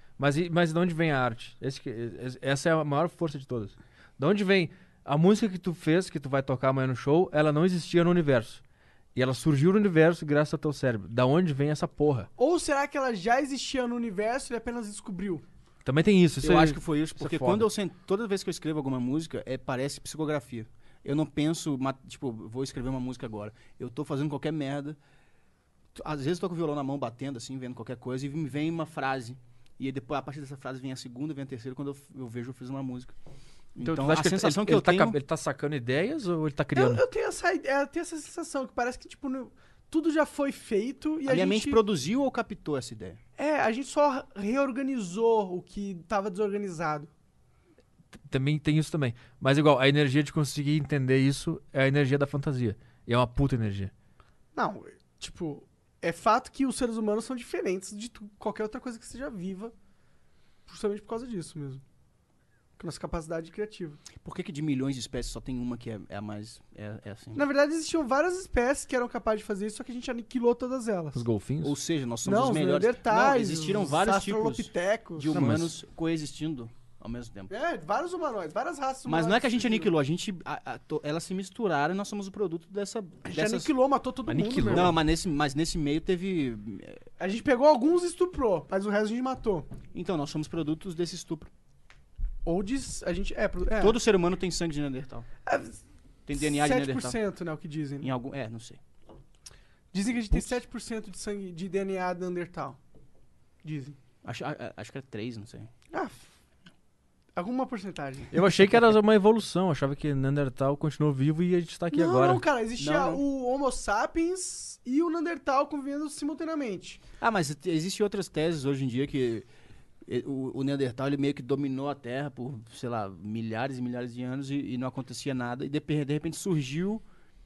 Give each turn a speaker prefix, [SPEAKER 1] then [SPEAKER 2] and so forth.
[SPEAKER 1] Mas, e- mas de onde vem a arte? Esse que- es- essa é a maior força de todas. De onde vem a música que tu fez, que tu vai tocar amanhã no show, ela não existia no universo. E ela surgiu no universo graças ao teu cérebro. Da onde vem essa porra?
[SPEAKER 2] Ou será que ela já existia no universo e ele apenas descobriu?
[SPEAKER 1] Também tem isso. isso
[SPEAKER 3] eu
[SPEAKER 1] é-
[SPEAKER 3] acho que foi isso,
[SPEAKER 1] é
[SPEAKER 3] porque
[SPEAKER 1] foda.
[SPEAKER 3] quando eu sento, toda vez que eu escrevo alguma música, é, parece psicografia. Eu não penso, ma- tipo, vou escrever uma música agora. Eu tô fazendo qualquer merda. T- Às vezes eu tô com o violão na mão, batendo assim, vendo qualquer coisa, e me vem uma frase. E aí depois, a partir dessa frase, vem a segunda, vem a terceira, quando eu, f- eu vejo, eu fiz uma música. Então,
[SPEAKER 1] tu
[SPEAKER 3] a
[SPEAKER 1] acha ele-
[SPEAKER 3] sensação
[SPEAKER 1] ele,
[SPEAKER 3] que eu
[SPEAKER 1] ele tá,
[SPEAKER 3] tenho... é
[SPEAKER 1] cab- Ele tá sacando ideias ou ele tá
[SPEAKER 2] Eu,
[SPEAKER 1] criando?
[SPEAKER 2] eu, tenho essa, ide- eu tenho essa sensação que parece que, tipo, no- tudo já foi feito e
[SPEAKER 3] a
[SPEAKER 1] tá
[SPEAKER 2] a,
[SPEAKER 3] minha mente
[SPEAKER 2] gente.
[SPEAKER 3] produziu ou captou essa ideia?
[SPEAKER 2] É, a gente só reorganizou o que tava desorganizado.
[SPEAKER 1] Também tem isso também. Mas igual, a energia de conseguir entender isso é a energia da fantasia. E é uma puta energia.
[SPEAKER 2] Não, tipo, é fato que os seres humanos são diferentes de tu- qualquer outra coisa que seja viva, justamente por causa disso mesmo. Com nossa capacidade criativa.
[SPEAKER 3] Por que, que de milhões de espécies só tem uma que é, é a mais... É, é assim?
[SPEAKER 2] Na verdade, existiam várias espécies que eram capazes de fazer isso, só que a gente aniquilou todas elas.
[SPEAKER 1] Os golfinhos?
[SPEAKER 3] Ou seja, nós somos
[SPEAKER 2] não,
[SPEAKER 3] os melhores.
[SPEAKER 2] neandertais,
[SPEAKER 3] Não, existiram
[SPEAKER 2] os
[SPEAKER 3] vários tipos
[SPEAKER 2] australopitecos.
[SPEAKER 3] de humanos coexistindo ao mesmo tempo.
[SPEAKER 2] É, vários humanoides, várias raças
[SPEAKER 3] Mas não é que a gente
[SPEAKER 2] humanoides.
[SPEAKER 3] aniquilou, a gente. A, a, to- elas se misturaram e nós somos o produto dessa.
[SPEAKER 2] A gente
[SPEAKER 3] dessas-
[SPEAKER 2] aniquilou, matou todo mundo.
[SPEAKER 1] Aniquilou.
[SPEAKER 2] meu irmão.
[SPEAKER 3] Não, mas nesse, mas nesse meio teve. eh,
[SPEAKER 2] A gente pegou alguns e estuprou, mas o resto a gente matou.
[SPEAKER 3] Então, nós somos produtos desse estupro.
[SPEAKER 2] Ou diz. A gente. É, pro- é
[SPEAKER 3] Todo ser humano tem sangue de Neandertal. Tem DNA de Neandertal.
[SPEAKER 2] 7%, né? O que dizem. né?
[SPEAKER 3] Em algum, é, não sei.
[SPEAKER 2] Dizem que a gente tem 7% de sangue de DNA de Neandertal. Dizem.
[SPEAKER 3] Acho, a- a- acho que era 3, não sei.
[SPEAKER 2] Ah. f- Alguma porcentagem.
[SPEAKER 1] Eu achei que era uma evolução, achava que Neandertal continuou vivo e a gente tá aqui
[SPEAKER 2] não,
[SPEAKER 1] agora.
[SPEAKER 2] não, cara, existia
[SPEAKER 3] Não, não.
[SPEAKER 2] o Homo sapiens e o Neandertal convivendo simultaneamente.
[SPEAKER 3] Ah, mas te- existem outras teses hoje em dia que eh, o, o Neandertal ele meio que dominou a Terra por, sei lá, milhares e milhares de anos e, e não acontecia nada. E de, pe- de repente surgiu